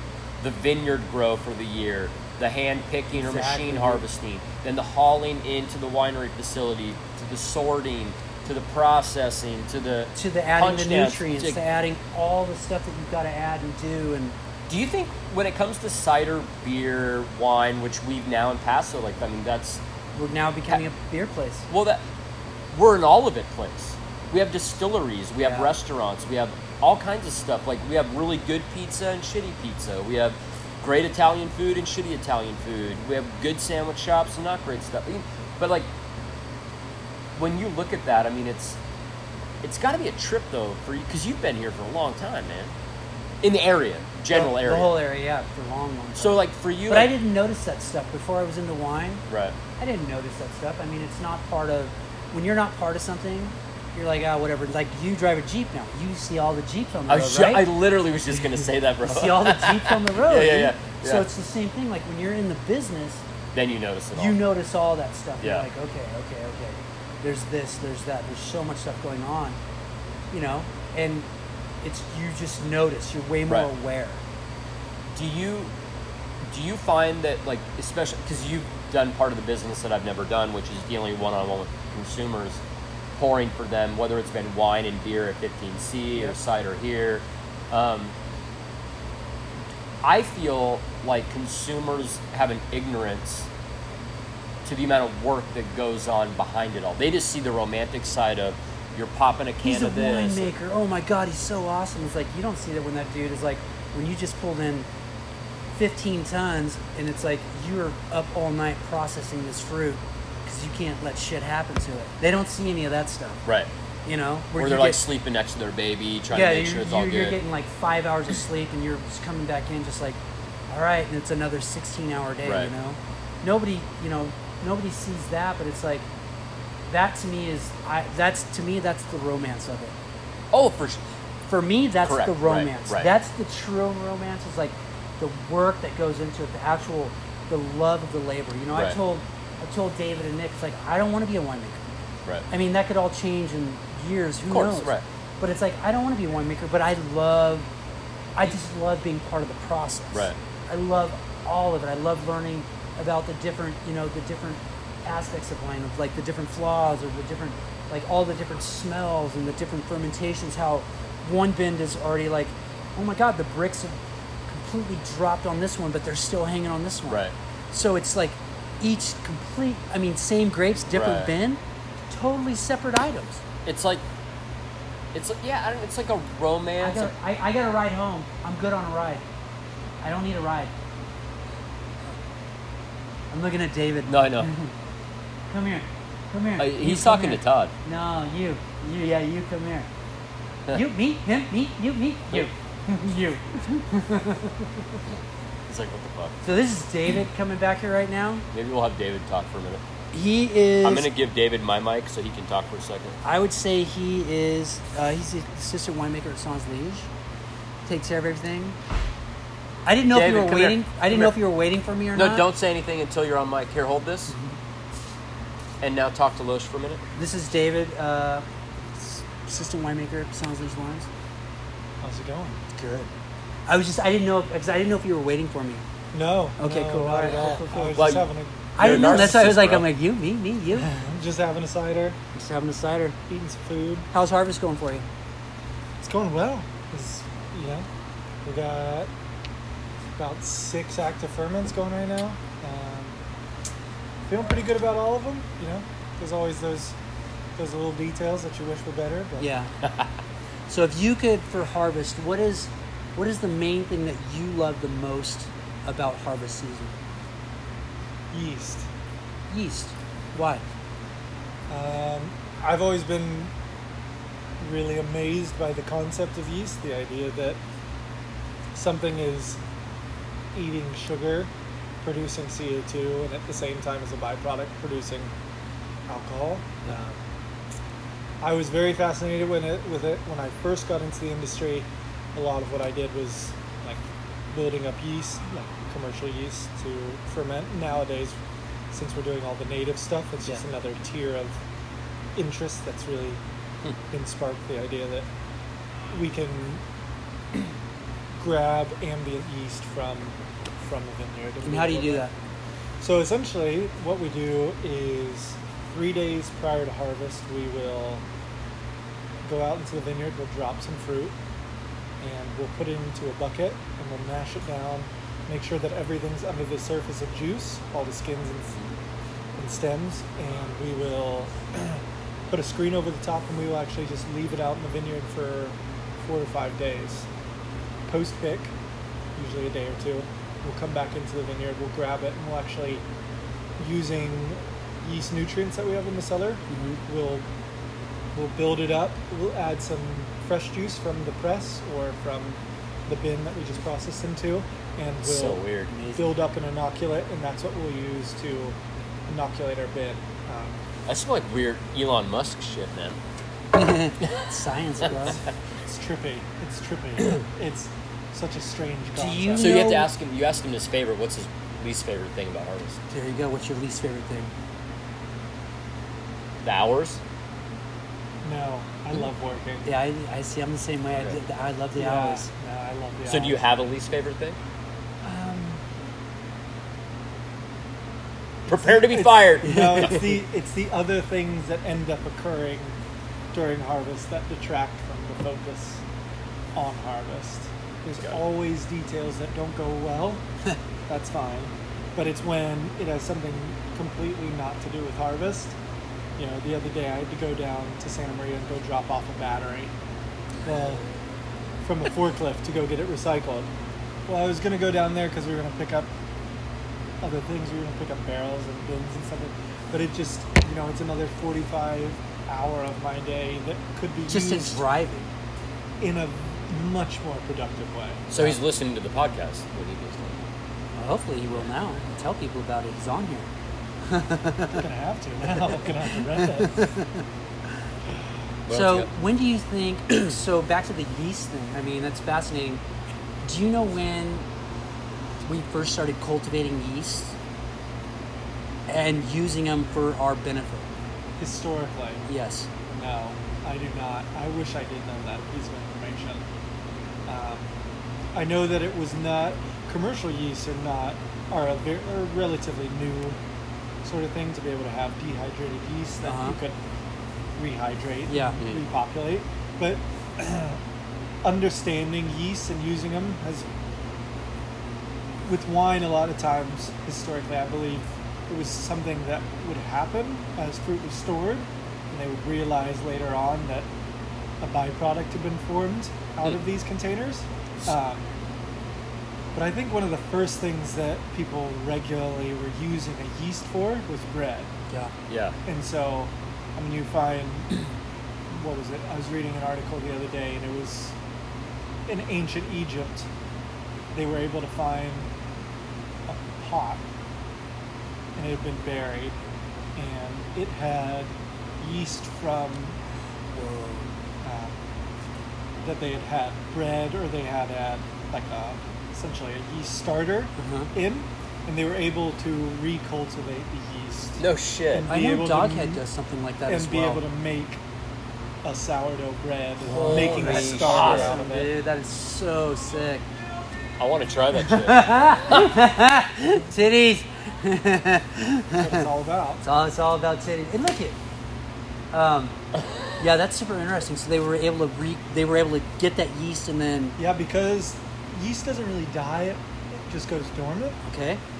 the vineyard grow for the year, the hand picking or Exactly, machine dude. harvesting, then the hauling into the winery facility, to the sorting, to the processing, to the to the adding punch the downs, nutrients, to- to adding all the stuff that you've got to add and do, and Do you think when it comes to cider, beer, wine, which we've now in Paso, like I mean, that's we're now becoming a beer place. Well, that we're an all of it place. We have distilleries, we have Yeah. restaurants, we have all kinds of stuff. Like we have really good pizza and shitty pizza. We have great Italian food and shitty Italian food. We have good sandwich shops and not great stuff. I mean, But like when you look at that, I mean, it's it's got to be a trip though for you because you've been here for a long time, man. In the area, general the, area. the whole area, yeah, for a long, long time. so like for you, but I like- didn't notice that stuff before I was into wine. Right. I didn't notice that stuff. I mean, it's not part of when you're not part of something. You're like, ah, whatever. Like you drive a jeep now. You see all the jeeps on the I, road, was ju- right? I literally was just gonna say that, bro. You see all the jeeps on the road. Yeah, yeah, dude. yeah, yeah. So it's the same thing. Like when you're in the business, then you notice it. All. you notice all that stuff. Yeah. You're like, okay, okay, okay. There's this, there's that, there's so much stuff going on, you know, and it's you just notice. You're way more Right. aware. do you do you find that like especially because you've done part of the business that i've never done which is dealing one-on-one with consumers pouring for them whether it's been wine and beer at 15c or Yep. cider here um, i feel like consumers have an ignorance to the amount of work that goes on behind it all they just see the romantic side of you're popping a can He's a of this winemaker. Oh my god, he's so awesome. It's like you don't see that when that dude is like when you just pulled in 15 tons and it's like you're up all night processing this fruit because you can't let shit happen to it. They don't see any of that stuff, right you know. or you they're like get- sleeping next to their baby trying yeah, to make you're, sure it's all you're, good you're getting like five hours of sleep, and you're just coming back in just like, all right, and it's another sixteen-hour day. Right. You know, nobody, you know, nobody sees that, but it's like, that to me is, I that's to me that's the romance of it. oh for sure For me, that's Correct, the right, romance. right. That's the true romance. Is like the work that goes into it, the actual, the love of the labor. You know, I Right. told, I told David and Nick, it's like I don't want to be a winemaker. Right. I mean, that could all change in years. Who Of course, knows? right. But it's like I don't want to be a winemaker, but I love. I just love being part of the process. Right. I love all of it. I love learning about the different, you know, the different aspects of wine, of like the different flaws or the different, like all the different smells and the different fermentations. How one bend is already like, oh my god, the bricks have completely dropped on this one, but they're still hanging on this one. Right. So it's like each complete, I mean, same grapes, different Right. bin, totally separate items. It's like, it's like, yeah, I don't, it's like a I romance. got, I, I got a ride home. I'm good on a ride. I don't need a ride. I'm looking at David. no, I know. Come here. Come here. Uh, You he's come talking here. to Todd. No, you. You, yeah, you come here. you, me, him, me, you, me, you. you. It's like, what the fuck? So this is David coming back here right now. Maybe we'll have David talk for a minute. He is. I'm gonna give David my mic so he can talk for a second. I would say he is. Uh, he's the assistant winemaker at Sans Liege. Takes care of everything. I didn't know David, if you come were waiting. here. I didn't Come know here. if you were waiting for me or No, not. don't say anything until you're on mic. Here, hold this. Mm-hmm. And now talk to Loesch for a minute. This is David, uh, s- assistant winemaker at Sans Liege Wines. How's it going? Good. I was just. I didn't know if because I didn't know if you were waiting for me. No. Okay, no, cool. Not at Cool, all. cool, I was cool. just, Like- having I You're a didn't know. That's why I was narcissist, like, bro. I'm like you, me, me, you. a, just having a cider, Just having a cider. eating some food. How's harvest going for you? It's going well. It's, you know, we got about six active ferments going right now. Um, feeling pretty good about all of them. You know, there's always those those little details that you wish were better. But Yeah. so if you could for harvest, what is what is the main thing that you love the most about harvest season? yeast. Yeast. Why? Um, I've always been really amazed by the concept of yeast, the idea that something is eating sugar, producing CO2, and at the same time as a byproduct, producing alcohol. Um, I was very fascinated when it, with it when I first got into the industry. A lot of what I did was like building up yeast, like commercial yeast to ferment. Nowadays, since we're doing all the native stuff, it's just Yeah. another tier of interest that's really been sparked the idea that we can grab ambient yeast from from the vineyard. And how do you do that? So essentially, what we do is three days prior to harvest, we will go out into the vineyard, we'll drop some fruit, and we'll put it into a bucket and we'll mash it down, make sure that everything's under the surface of juice, all the skins and, s- and stems, and we will put a screen over the top and we will actually just leave it out in the vineyard for four to five days. Post pick, usually a day or two, we'll come back into the vineyard, we'll grab it, and we'll actually, using yeast nutrients that we have in the cellar, Mhm. Mm-hmm. we'll We'll build it up. We'll add some fresh juice from the press or from the bin that we just processed into, and we'll so weird. build up an inoculant, and that's what we'll use to inoculate our bin. Um, That's some like weird Elon Musk shit, man. Science, bro. it's trippy. It's trippy. it's such a strange Do concept. you- So you have to know- ask him. You asked him his favorite. What's his least favorite thing about harvest? there you go. What's your least favorite thing? The hours. no, I love working. Yeah, I, I see. I'm the same way. I, Okay. did, I love the Yeah, hours. No, I love the So do you hours. have a least favorite thing? Um, Prepare to be It's- fired. no, it's the it's the other things that end up occurring during harvest that detract from the focus on harvest. There's Got it. always details that don't go well. That's fine, but it's when it has something completely not to do with harvest. You know, the other day I had to go down to Santa Maria and go drop off a battery. Well, from a forklift to go get it recycled. Well, I was gonna go down there because we were gonna pick up other things. We were gonna pick up barrels and bins and stuff. like- But it just, you know, it's another forty-five hour of my day that could be Just in used driving. in a much more productive way. So he's listening to the podcast. What he does. Well, hopefully, he will now tell people about it. He's on here. I'm gonna have to now. I'm gonna have to rent it. What else so you got? when do you think? so back to the yeast thing. I mean, that's fascinating. Do you know when we first started cultivating yeast and using them for our benefit? Historically, Yes. no. Um, I do not. I wish I did know that piece of information. Um, I know that it was not commercial yeasts are not are a, ver- are a relatively new sort of thing to be able to have dehydrated yeast that Uh-huh. you could rehydrate, Yeah. and Mhm. repopulate. But understanding yeast and using them has with wine a lot of times historically i believe it was something that would happen as fruit was stored and they would realize later on that a byproduct had been formed out of Mm. these containers um, but i think one of the first things that people regularly were using a yeast for was bread Yeah. Yeah. and so, I mean, you find what was it? I was reading an article the other day, and it was in ancient Egypt. They were able to find a pot, and it had been buried, and it had yeast from um, uh, that they had had bread, or they had had like a essentially a yeast starter Uh-huh. in, and they were able to recultivate the yeast No shit. And- I Be know able to Doghead m- does something like that and as be well. Oh, able to make a sourdough bread, Holy making a shit. starter out awesome, of it. dude. That is so sick. I want to try that shit. titties. That's what it's all about. It's all, it's all about titties. And look it. Um, yeah, that's super interesting. So they were able to re- they were able to get that yeast and then Yeah, because yeast doesn't really die; it it just goes dormant. okay.